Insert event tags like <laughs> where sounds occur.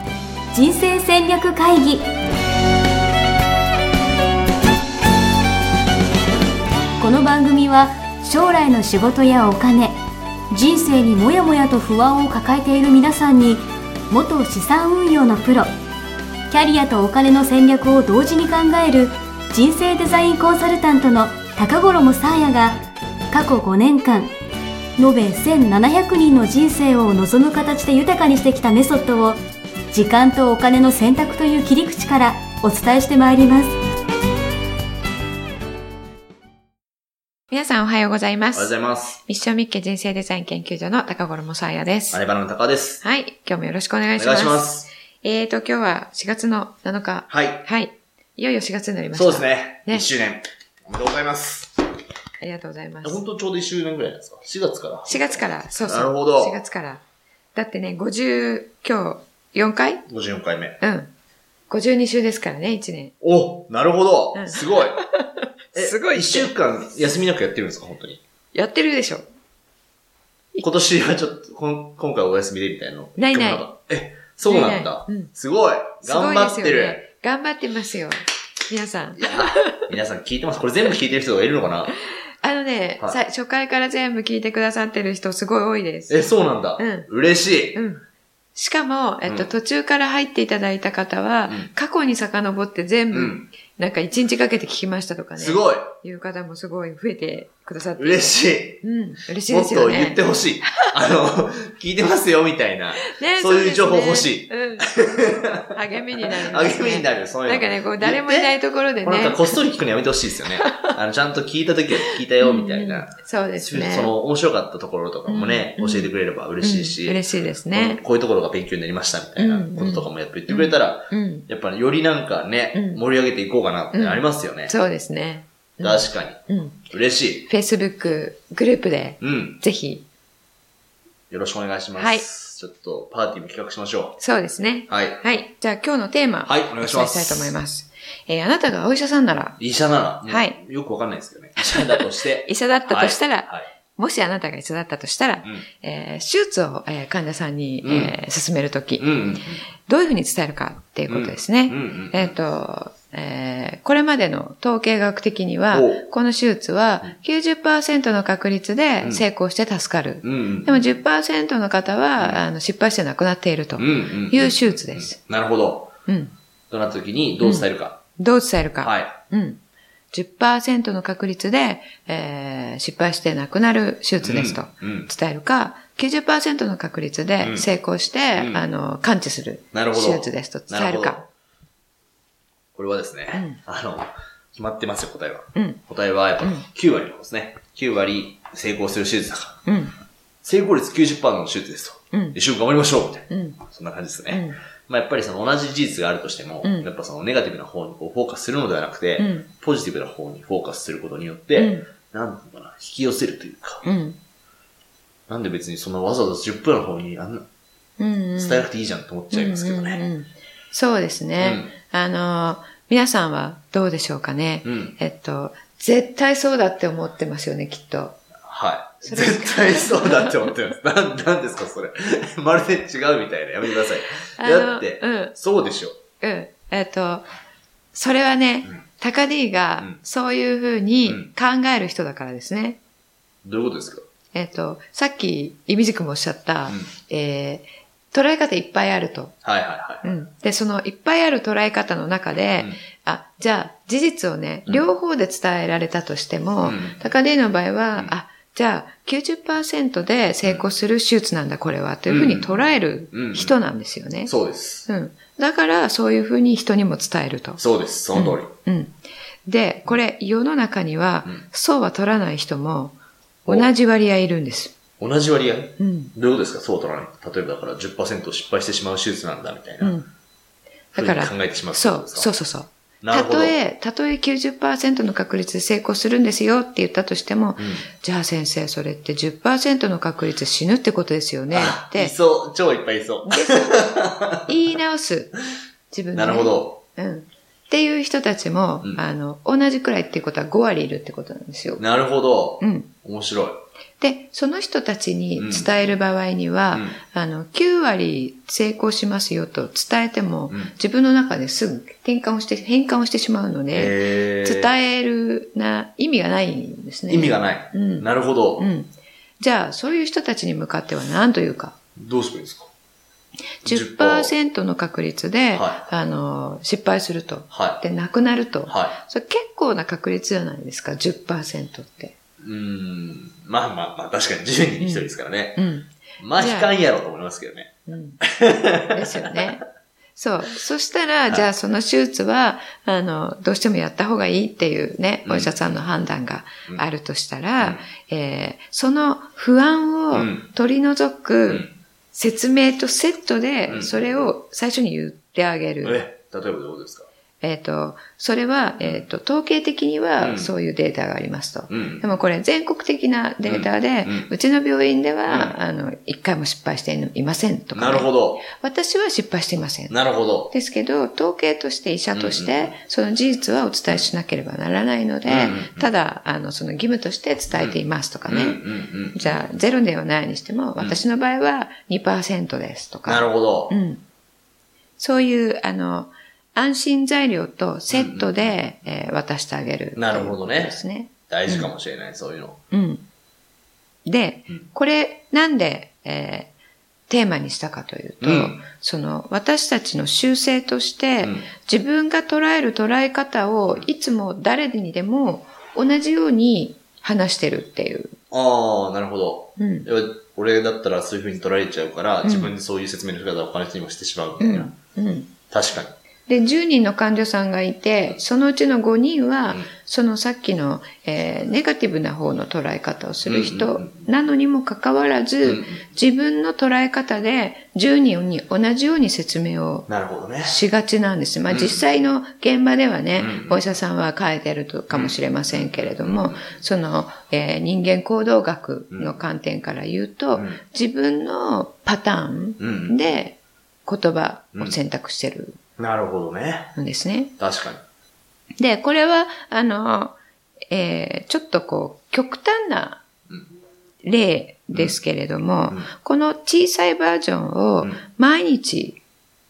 人生戦略会議この番組は将来の仕事やお金人生にもやもやと不安を抱えている皆さんに元資産運用のプロキャリアとお金の戦略を同時に考える人生デザインコンサルタントの高頃もさあやが過去5年間延べ1700人の人生を望む形で豊かにしてきたメソッドを時間とお金の選択という切り口からお伝えしてまいります皆さんおはようございまおはようごす。ざいます。ミッションミッケ人生デザイン研究所の高頃もさやです。アイバラの高です。はい。今日もよろしくお願おいしま願いす。します。えーと、今日は4月の7日。はい。はい。いよいよ4月になりました。そうです。ね。ね1周年。おめでとうございます。ありがとうございます。本当ちょうど1周年ぐらいなんですか ?4 月から。 4月から、そうそう。なるほど4月から。だってね、50、今日、4回54回目。うん。52週ですからね、1年。おなるほうんど <laughs> すごいすごいって1週間休みなくやってるんですか本当に。やってるでしょ。今年はちょっと、こん今回お休みでみたいなの。ないないでもんか。え、そうなんだないないうん。すごいすご頑いで張すっよてる。ね。頑張ってますよ。皆さんい。や皆さん聞いてますこれ全部聞いてる人がいるのかなあのね、はいさ初回から全部聞いてくださってる人すごい多いです。え、そうなんだうん。嬉しい。うん。しかも、えっと、うん途中から入っていただいた方は、うん過去に遡って全部、うん。なんか一日かけて聞きましたとかね。すごいいう方もすごい増えてくださって。嬉ししいい。うん。嬉しいもでっすよとね。言ってほしい。 <laughs> あの、聞いてますよ、みたいな。ねそういう情報欲しいそうですねうん。励みになる、あげみになる、そういうなんの。かね、こう、誰もいないところでね。なんかこっそり聞くのやめてほしいですよ <laughs> ね。あの、ちゃんと聞いた時は聞いたよ、みたういんうんな。そうですね。その、面白かったところとかもね、うん教えてくれれば嬉しいし、うん嬉しいですこね。うこういうところが勉強になりました、みたいなこととかもやっぱ言ってくれたら、うん。やっぱりよりなんかね、うん盛り上げていこうかなってありますよね。そうですね。うん確かに。うん。嬉しい。 Facebook グループで、うん。ぜひ。よろしくお願いします。はいちょっと、パーティーも企画しましょそうですね。う。はい。はい。じゃあ今日のテーマ。はいお願いしますお伝えしたいと思います。えーあなたがお医者さんなら、医者なら、はいよくわかんないですけどね。医者だと <laughs> して。医者だったとしたら、はいもしあなたが医者だったとしたら、はいえー手術を、えー患者さんに、うんえー進めるとき、うん。うん。どういうふうに伝えるかっていうことですね。うんうんえっ、と、えーこれまでの統計学的にはお、この手術は90%の確率うでん成功して助かる。うんうん。でも10%の方は、あの失敗して亡くなっているとうんいうう手ん。術です。なるほど。うん。となった時にどう伝えるか。どう伝えるか。はい。うん。10%の確率で、えー失敗して亡くなる手術ですとうんうん伝えるか、90%の確率うでん成功して、うんあの、完治するな手るほど。術ですと伝えるなほかど。。これはですね、あの、決まってますよ、答えは。うん。答えはやっぱうん9割の方ですね。9割成功する手術だから。うん。成功率90%の手術ですと。うん一週間頑張りましょうみたいな。うん。そんな感じですうね。ん。まあやっぱりその同じ事実があるとしても、うんやっぱそのネガティブな方にこうフォーカスするのではなくて、うんポジティブな方にフォーカスすることによっうて、ん。なんていうのかな、引き寄せるというか、うん。なんで別にそのわざわざ10分の方にあんなうん。伝えなくていいじゃんって思っちゃいますけどうんうんね。うんそうですね。あの、皆さんはどうでしょうかね。うん。えっと、絶対そうだって思ってますよね、きっと。はい。それしか絶対そうだって思ってます。 <laughs> なん、なんですかそれ。まるで違うみたいな。やめてくださあい。のだって、うんそうでしょ。うん。えっ、と、それはね、うんタカ D がうんそういうふうに考える人だからですね。どういうことですかえっ、と、さっき、イミジ君もおっしゃった、うんえー捉え方いっぱいあると。はいはいはうん。で、そのいっぱいある捉え方の中で、い。うんあ、じゃあ、事実をね、うん両方で伝えられたとしても、うんタカ D の場合は、うんあ、じゃあ、90%で成功する手術なんだ、これは、というふうに捉える人なんですよね。そうです。うん。だから、そういうふうに人にも伝えると。そうです。その通り。うん。で、これ、世の中には、うんそうは取らない人も、お同じ割合いるんです。同じ割合うん。どういうことですかそう取らない。例えばだから10%失敗してしまう手術なんだみたいうな。ん。だから、ふうに考えてしまうってそことう、ですかそうそうそう。なたるほど。とえ、たとえ90%の確率で成功するんですよって言ったとしても、うんじゃあ先生、それって10%の確率で死ぬってことですよねあってい、そう。超いっぱいいそで言い直す。自分う。でなるほど。うん。っていう人たちも、うんあの、同じくらいっていうことは5割いるってことなんですよ。なるほど。うん。面白い。で、その人たちに伝える場合には、うんあの、9割成功しますよと伝えても、うん自分の中ですぐ転換をして、変換をしてしまうので、えー伝えるな、意味がないんですね。意味がない。うん。なるほどう。ん。じゃあ、そういう人たちに向かっては何というか、どうすればいいんですか10%の確率で、はあの、失敗すると。はで、なくなると。い。はそれ結構な確率じゃないですか、10%って。い。うーん。まあまあまあ、確かに10人に1人ですからね。うん。まあ、じ悲ゃあ観やろうと思いますけどね。うん。ですよね。そう。そしたら、じゃあその手術は、あの、どうしてもやった方がいいっていうね、うんお医者さんの判断がうんあるとしたら、えーその不安うをん取り除うくん。説明とセットで、うんそれを最初に言ってあげえ、例る。えばどういうことですかえっ、と、それは、えっ、と、統計的にうはんそういうデータがありますと。うんで。もこれ全国的なデータで、ううんうんちの病院でうんは、あの、一回も失敗していませんとかね、なるほど。私は失敗していません。なるほど。ですけど、統計として医者としうんうんて、その事実はお伝えしなければならないのでうんうんうん、ただ、あの、その義務として伝えていますとかうんうんね。うん。じゃあ、ゼロではないにしても、私の場合は2%ですとなか。るほどう。ん。そういう、あの、安心材料とセットで、えー渡してあげる。なるほどねですね。大事かもしれない、そういうの。うん。でうん、これなんで、えーテーマにしたかというと、うんその私たちの習性として、うん自分が捉える捉え方をいつも誰にでも同じように話してるっていう。ああ、なるほど。うん。要は俺だったらそういう風に取られちゃうから、ん自分でそういう説明の仕方を他の人にもしてしまうみうたいな。ん。うん。確かに。で、10人の患者さんがいて、そのうちの5人は、うんそのさっきの、えーネガティブな方の捉え方をするうんう人んなのにもかかわらず、うんうん自分の捉え方で10人に同じように説明をなるほどね。しがちなんです。まあうん実際の現場ではね、うんお医者さんは変えてるとかもしれませんけれども、その、えー人間行動学の観点から言うと、うん自分のパターうンん。で言葉を選択してるなるほどね。んですね。確かに。で、これは、あの、えーちょっとこう、極端な例ですけれども、うんこの小さいバージョンをうん毎日